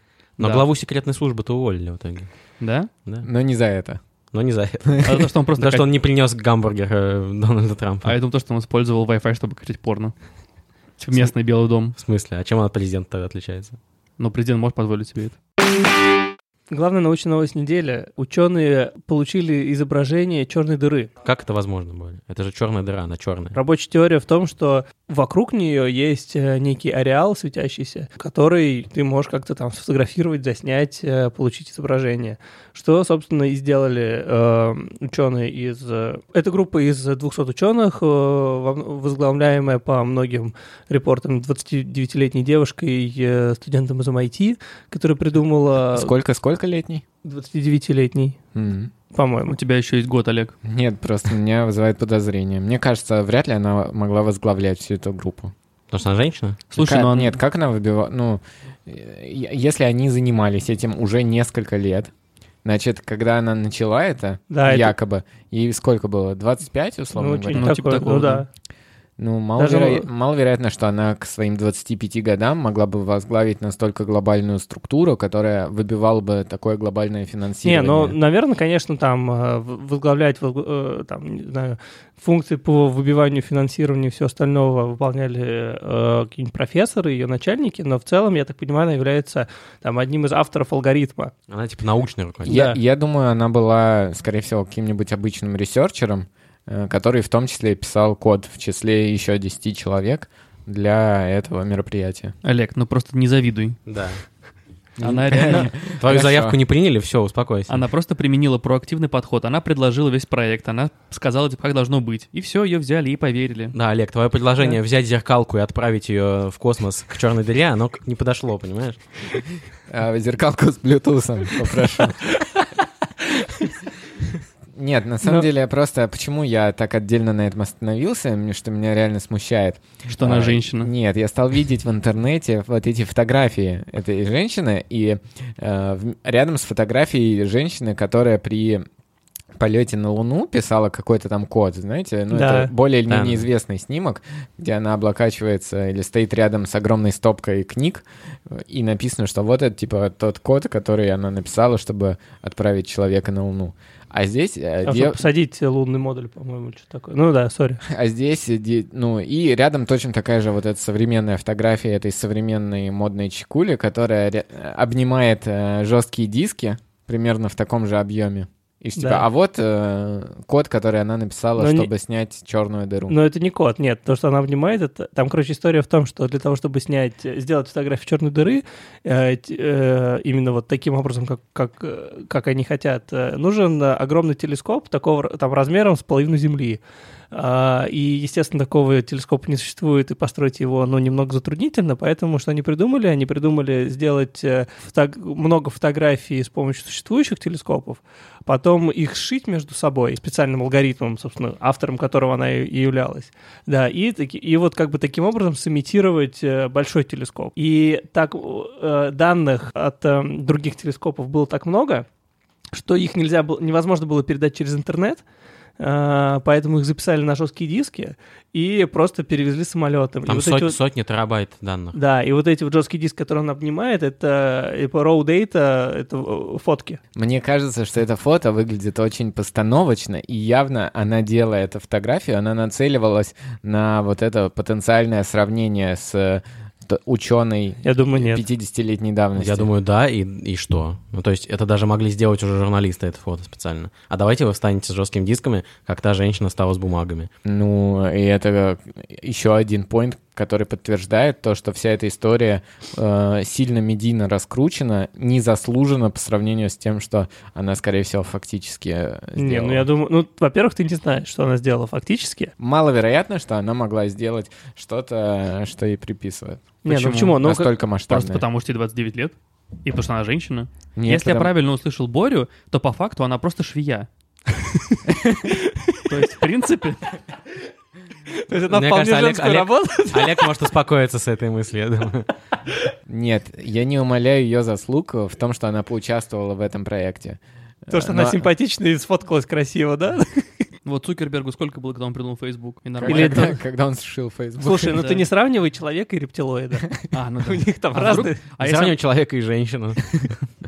Но Да. главу секретной службы-то уволили в итоге. Да? Да. Но не за это. Но не за это. А за то, что он просто... За что кат- он не принес гамбургер э, Дональда А Трампа. я думал, то, что он использовал Wi-Fi, чтобы качать порно. Типа местный Белый дом. В смысле? А чем он от президента тогда отличается? Но президент может позволить себе это. Главная научная новость недели. Ученые получили изображение черной дыры. Как это возможно было? Это же черная дыра, она черная. Рабочая теория в том, что вокруг нее есть э, некий ареал светящийся, который ты можешь как-то там сфотографировать, заснять, э, получить изображение. Что, собственно, и сделали э, ученые из... э, Это группа из 200 ученых, э, во мн- возглавляемая по многим репортам 29-летней девушкой, э, студентом из MIT, которая А, придумала... Сколько-сколько летний? 29-летней, Мгм. по-моему. У тебя еще есть год, Олег. Нет, просто меня вызывает подозрение. Мне кажется, вряд ли она могла возглавлять всю эту группу. Потому что она женщина? Слушай, Как- ну он... Нет, как она выбивала... Ну, э, я- если они занимались этим уже несколько лет, значит, когда она начала это, Да, А, это- якобы, ей сколько было? 25, условно Ну, говоря? что-нибудь Ну, типа такое. такого, Ну, да. да. Ну, мало Даже веро- мало- маловероятно, что она к своим 25 годам могла бы возглавить настолько глобальную структуру, которая выбивала бы такое глобальное Не, финансирование. ну, наверное, конечно, там э, в- возглавлять возгла- э, там, не знаю, функции по выбиванию финансирования и все остального выполняли э, какие-нибудь профессоры, ее начальники, но в целом, я так понимаю, она является там, одним из авторов алгоритма. Она типа научный руководитель. я, да. я думаю, она была, скорее всего, каким-нибудь обычным ресерчером, э, который в том числе и писал код в числе еще 10 человек для этого мероприятия. Олег, ну просто не завидуй. Да. Она реально... Твою Хорошо. заявку не приняли, все, успокойся. Она просто применила проактивный подход. Она предложила весь проект. Она сказала, типа, как должно быть. И все, ее взяли и поверили. Да, Олег, твое предложение взять зеркалку и отправить ее в космос к черной дыре, оно к- не подошло, понимаешь? А, Зеркалку с блютусом попрошу. Нет, на самом Но- деле, просто а почему я так отдельно на этом остановился, м, что меня реально смущает. Что она А, женщина. Нет, я стал видеть в интернете вот эти фотографии этой женщины, и э, в- рядом с фотографией женщины, которая при полете на Луну писала какой-то там код, знаете, ну Да. это более или менее Да. известный снимок, где она облокачивается или стоит рядом с огромной стопкой книг, и написано, что вот это типа тот код, который она написала, чтобы отправить человека на Луну. А здесь, э, А дев- чтобы посадить лунный модуль, по-моему, что такое. Ну да, сори. а здесь, э, де- ну, и рядом точно такая же вот эта современная фотография этой современной модной чекули, которая ре- обнимает э, жесткие диски примерно в таком же объеме. И ж типа, Да. а вот э, код, который она написала, Но не- Ну. чтобы снять черную дыру. Но это не код, нет. То, что она обнимает, это... Там, короче, история в том, что для того, чтобы снять, э, сделать фотографию черной дыры, э, т- э, именно вот таким образом, как, как, э, как они хотят, э, нужен э, огромный телескоп такого р- там размером с половину Земли. А, И, естественно, такого телескопа не существует, и построить его, ну, немного затруднительно, поэтому что они придумали? Они придумали сделать э, фото- много фотографий с помощью существующих телескопов, потом их сшить между собой специальным алгоритмом, собственно, автором которого она и и являлась. Да, и, таки- и вот как бы таким образом сымитировать э, большой телескоп. И так э, данных от э, других телескопов было так много, что их нельзя было, невозможно было передать через интернет, э, поэтому их записали на жесткие диски и просто перевезли самолетом. И Там вот эти сотни- вот- сотни терабайт данных. Да, и вот эти вот жесткие диски, которые он обнимает, это типа, raw data, это э, фотки. Мне кажется, что это фото выглядит очень постановочно, и явно она, делая эту фотографию, она нацеливалась на вот это потенциальное сравнение с э, ученой Я думаю, нет. 50-летней давности. Я думаю, да, и, и что? Ну, то есть это даже могли сделать уже журналисты, это фото специально. А давайте вы встанете с жесткими дисками, как та женщина стала с бумагами. Ну, и это еще один поинт, который подтверждает то, что вся эта история э, сильно медийно раскручена, незаслуженно по сравнению с тем, что она, скорее всего, фактически э, сделала. Не, ну я думаю, ну, во-первых, ты не знаешь, что она сделала фактически. Маловероятно, что она могла сделать что-то, что ей приписывают. Не, ну Почему? почему? Ну, как- Настолько масштабное. Просто потому, что ей 29 лет. И потому, что она женщина. Нет, Если я потому- правильно услышал Борю, то по факту она просто швея. То есть, в принципе, то есть она Мне вполне кажется, Олег- женскую Олег- работу. Олег может успокоиться с этой мыслью, я думаю. Нет, я не умоляю ее заслуг в том, что она поучаствовала в этом проекте. Э, То, что она Но- симпатичная и сфоткалась красиво, да? Ну вот Цукербергу сколько было, когда он придумал Facebook? И Когда, нормально. Или это- когда он сшил Facebook. Слушай, ну Да. ты не сравнивай человека и рептилоида. А, ну да. У них там А разные... А если, Сравнивать человека и женщину.